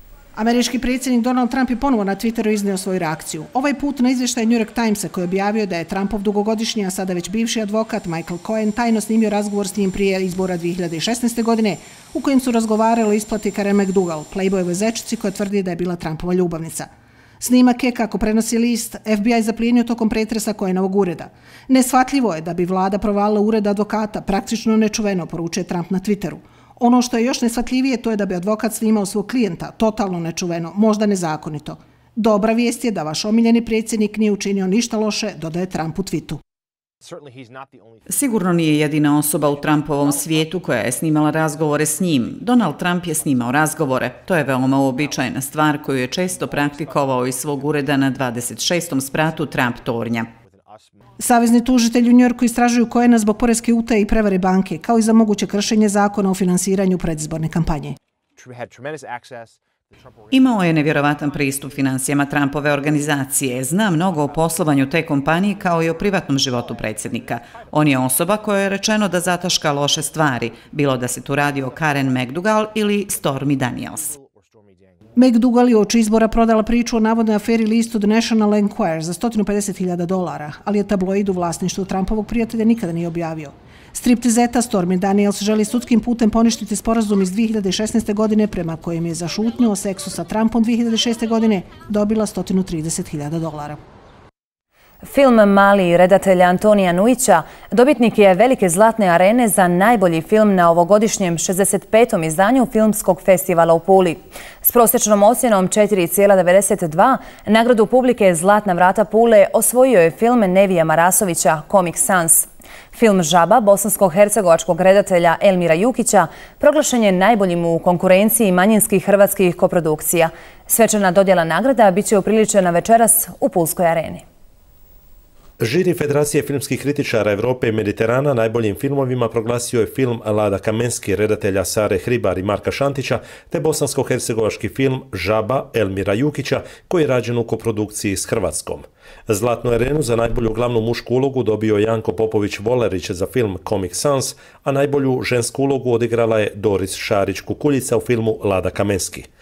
Američki predsjednik Donald Trump je ponovo na Twitteru izneo svoju reakciju. Ovaj put na izvještaj New York Timesa koji je objavio da je Trumpov dugogodišnji, a sada već bivši advokat Michael Cohen tajno snimio razgovor s njim prije izbora 2016. godine u kojem su razgovarali o isplati Karen McDougall, Playboyove zečici koja tvrdi da je bila Trumpova ljubavnica. Snimak je, kako prenosi list, FBI zaplijenio tokom pretresa Cohenovog ureda. Nesvatljivo je da bi vlada provala ured advokata, praktično nečuveno, poručuje Trump na Twitteru. Ono što je još nesvatljivije to je da bi advokat snimao svog klijenta, totalno nečuveno, možda nezakonito. Dobra vijest je da vaš omiljeni predsjednik nije učinio ništa loše, dodaje Trump u twitu. Sigurno nije jedina osoba u Trumpovom svijetu koja je snimala razgovore s njim. Donald Trump je snimao razgovore. To je veoma uobičajena stvar koju je često praktikovao iz svog ureda na 26. spratu Trump tornja. Savezni tužitelj u Njorku istražuju Kojena zbog porezke utaje i prevare banke, kao i za moguće kršenje zakona o finansiranju predizborne kampanje. Imao je nevjerovatan pristup financijama Trumpove organizacije. Zna mnogo o poslovanju te kompanije kao i o privatnom životu predsjednika. On je osoba koja je rečeno da zataška loše stvari, bilo da se tu radi o Karen McDougall ili Stormy Daniels. McDougall je oči izbora prodala priču o navodnoj aferi listu The National Enquirer za 150.000 dolara, ali je tabloid u vlasništvu Trumpovog prijatelja nikada nije objavio. Striptizeta Stormy Daniels želi sudskim putem poništiti sporazum iz 2016. godine prema kojem je za šutnju o seksu sa Trumpom 2006. godine dobila 130.000 dolara. Film Mali redatelja Antonija Nuića dobitnik je velike zlatne arene za najbolji film na ovogodišnjem 65. izdanju Filmskog festivala u Puli. S prosječnom ocjenom 4,92 nagradu publike Zlatna vrata Pule osvojio je film Nevija Marasovića Comic Sans. Film Žaba bosansko-hercegovačkog redatelja Elmira Jukića proglašen je najboljim u konkurenciji manjinskih hrvatskih koprodukcija. Svečana dodjela nagrada biće upriličena večeras u Pulskoj areni. Žiri Federacije filmskih kritičara Evrope i Mediterana najboljim filmovima proglasio je film Lada Kamenski, redatelja Sare Hribar i Marka Šantića, te bosansko-hercegovački film Žaba Elmira Jukića, koji je rađen u koprodukciji s Hrvatskom. Zlatnu arenu za najbolju glavnu mušku ulogu dobio Janko Popović-Volerić za film Comic Sans, a najbolju žensku ulogu odigrala je Doris Šarić-Kukuljica u filmu Lada Kamenski.